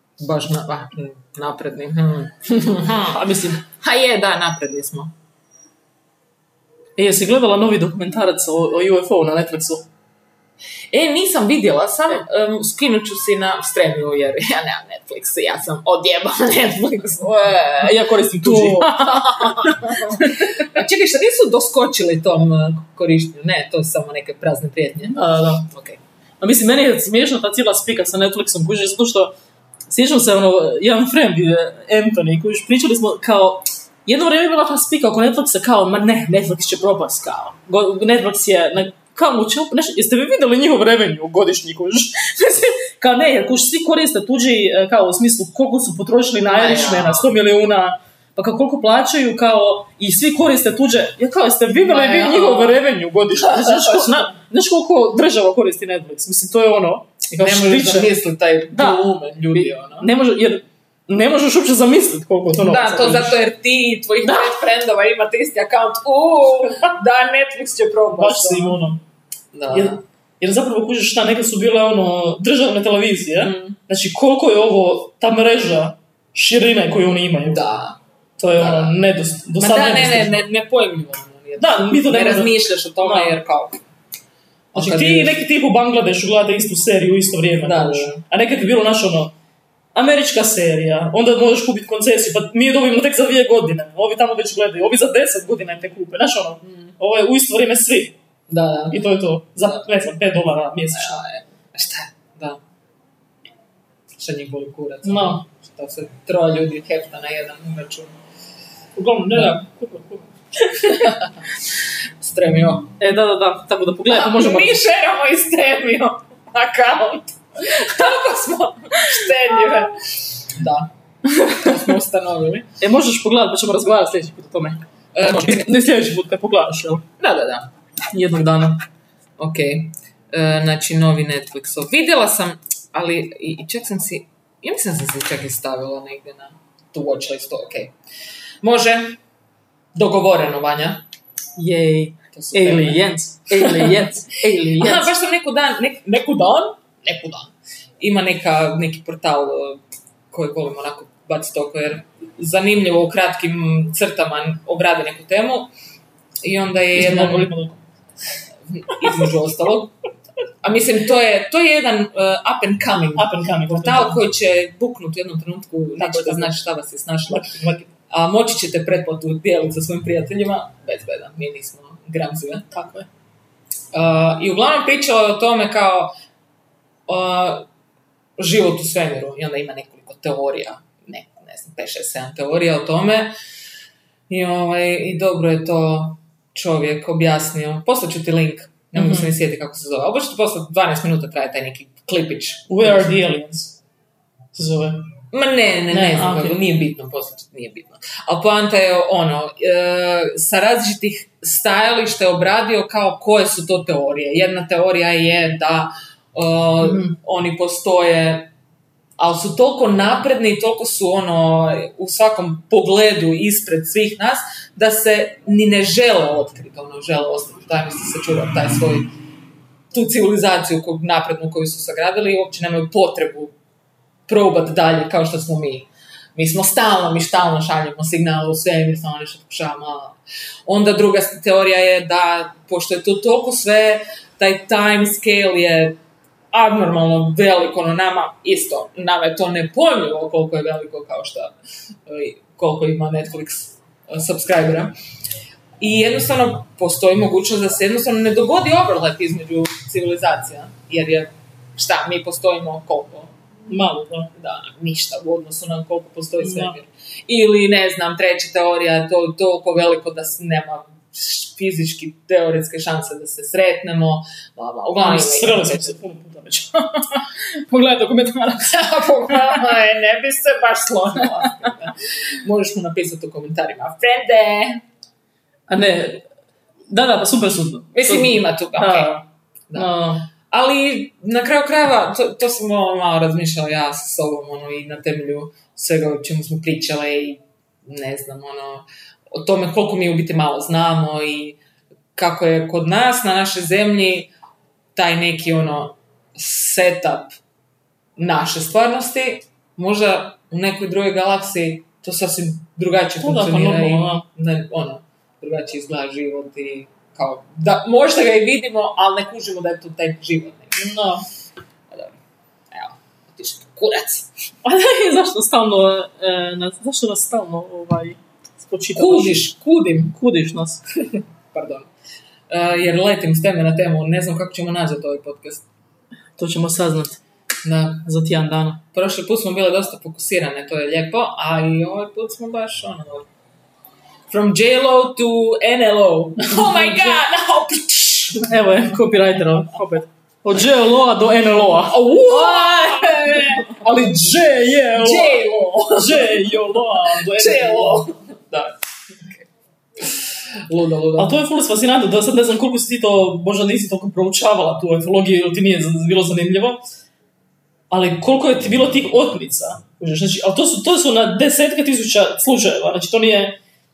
Baš na, ah, mm, napredni. Hmm. A mislim, Ha je, da, napredni smo. E, jesi gledala novi dokumentarac o, o UFO na Netflixu? E, nisam vidjela sam, em, skinut ću si na stremiju jer ja nemam Netflix, ja sam odjebala Netflix. E, ja koristim Tu. tuđi. A čekaj, šta nisu doskočili tom eh, korištenju? Ne, to su samo neke prazne prijetnje. Da, da, da. Ok. A No, mislim, meni je smiješna ta cijela spika sa Netflixom, kuži, zato što sjećam se, ono, jedan friend je Anthony, koji pričali smo kao, jedno vrijeme je bila ta spika oko Netflixa kao, ma ne, Netflix će propast, kao. Go- Netflix je, na, kao mu će, op- znaš, jeste vi vidjeli njihov revenju godišnji, kuž? kao ne, jer kuž, svi koriste tuđi, e, kao u smislu koliko su potrošili na Ma ja. Irishmana, 100 milijuna, pa kao koliko plaćaju, kao, i svi koriste tuđe, ja kao, jeste vi vidjeli Ma ja. vi njihov revenju godišnji? Znaš, ko- zna- znaš koliko država koristi Netflix? Mislim, to je ono, i kao Ne možeš štiče. zamisliti taj Da. volumen ljudi, ono. Ne može, jer ne možeš uopće zamisliti koliko to novaca Da, to drži. zato jer ti i tvojih pet friendova imate isti akaunt. Uuu, da, Netflix će probati. Baš si ono. Da. Jer, jer zapravo kužiš šta, nekad su bile ono državne televizije. Mm. Znači koliko je ovo, ta mreža širine koju oni imaju. Da. To je Da. ono nedost, do Ma sad da, ne, nedostižno. ne, ne, ne pojmljivo. ono, jer Da, mi to ne možemo. razmišljaš o tome Da. jer kao... Znači Kad ti i vidiš- neki tip u Bangladešu gledate istu seriju u isto vrijeme. Da, kužiš. da, da. A nekad je bilo naš ono, američka serija, onda možeš kupiti koncesiju, pa mi je dobijemo tek za dvije godine, ovi tamo već gledaju, ovi za deset godina te kupe, znaš ono, ovo je u isto vrijeme svi, Da, da. i to je to, za, ne znam, 5 dolara mjesečno. A, e, Šta? Da. Šta njih boli kurac? Ma, Šta se troje ljudi hefta na jedan račun. uglavnom, ne da, kupo, kupo. Stremio. E, da, da, da, tako da pogledajte, možemo... Mi šeramo i stremio akaunt. Tako smo štedljive. Da. To smo ustanovili. E, možeš pogledati, pa ćemo razgovarati sljedeći put o tome. E, Ne sljedeći put, kad pogledaš, jel? da, da, da. Jednog dana. Ok. E, znači, novi Netflixov. Vidjela sam, ali i, i čak sam si, ja mislim da sam si čak i stavila negdje na tu watch listu, ok. Može, dogovoreno, Vanja. Jej. To su teme. Aliens. Aliens. Aha, Aliens. baš sam neku dan, nek, neku dan, neku dan, ima neka, neki portal e, koji volim onako baciti oko jer zanimljivo u kratkim crtama obrade neku temu i onda je Između jedan, algoritma. između ostalog, a mislim to je, to je jedan e, up and coming Up and coming. portal koji će buknuti u jednom trenutku, nećete tako. znati šta vas je snašlo, Marketing, marketing. a moći ćete pretplatu dijeliti sa svojim prijateljima, bez beda, mi nismo gramzive. Tako je. Uh, I uglavnom pričala je o tome kao uh, život u svemiru. I onda ima nekoliko teorija, ne, ne znam, 5, 6, 7 teorija o tome. I, ovaj, I dobro je to čovjek objasnio. Poslat ću ti link, ne mogu se ni sjetiti kako se zove. Oboče ću poslati, 12 minuta traje taj neki klipić. Where are the aliens? Se zove. Ma ne, ne, ne, Ne, znam a, ok. kako, nije bitno, poslat ću ti, nije bitno. A poanta je ono, e, sa različitih stajališta je obradio kao koje su to teorije. Jedna teorija je da e, oni postoje, ali su toliko napredni i toliko su ono u svakom pogledu ispred svih nas, da se ni ne žele otkriti, ono, žele ostati taj misli sačuvati taj svoj tu civilizaciju koju, naprednu koju su sagradili i uopće nemaju potrebu probat dalje kao što smo mi. Mi smo stalno, mi stalno šaljemo signale u svemir, stalno nešto pokušavamo. a. Onda druga teorija je da, pošto je to toliko sve, taj time scale je abnormalno veliko, no nama isto, nama je to nepojmljivo koliko je veliko kao što, e, koliko ima Netflix e, subscribera. I jednostavno postoji mogućnost da se jednostavno ne dogodi overlap između civilizacija, jer je, šta, mi postojimo koliko? Malo, da. da, ništa u odnosu na koliko postoji Da. svemir. Ili, ne znam, treća teorija, je to toliko veliko da s- nema š- fizički teoretske šanse da se sretnemo, bla, bla. Uglavnom, Ono ima i- Sreli smo Pa, se puno puta već. Pogledaj dokumentarac. Uglavnom, e, ne bi se baš slonila. Možeš mu napisati u komentarima. Frende! A ne, da, da, pa super su. Mislim, ima tu, Da. okej. Da. A, Ali na kraju krajeva, to, to sam malo, malo razmišljala ja sa sobom ono, i na temelju svega o čemu smo pričale i ne znam, ono, o tome koliko mi u biti malo znamo i kako je kod nas na našoj zemlji taj neki ono setup naše stvarnosti, možda u nekoj drugoj galaksiji to sasvim drugačije To da, pa funkcionira i normalno, ne, ono, drugačije izgleda život i kao, da, možda ga i vidimo, ali ne kužimo da je to taj život. Ne. no. Evo, otišao po kurac. A ne, zašto stalno, e, nas, zašto nas stalno ovaj, spočitavaš? Kudiš, kudim, Kudiš nas. pardon. E, jer letim s teme na temu, ne znam kako ćemo nazvati ovaj podcast. To ćemo saznati Da. za tjedan dana. Prošli put smo bile dosta fokusirane, to je lijepo, a i ovaj put smo baš ono... From JLO to NLO. Oh my god, no! Evo je, copywriter opet. Od GLO-a do NLO-a. Au! Ali J je JLO! J JLO-a do NLO-a. JLO! Da. Luda, luda. Ali to je ful fascinantno, da sad ne znam koliko si ti to, možda nisi toliko proučavala tu etologiju ili ti nije z- bilo zanimljivo, ali koliko je ti bilo tih otmica. kužiš, Znači, ali to su, to su na desetke tisuća slučajeva, znači to nije...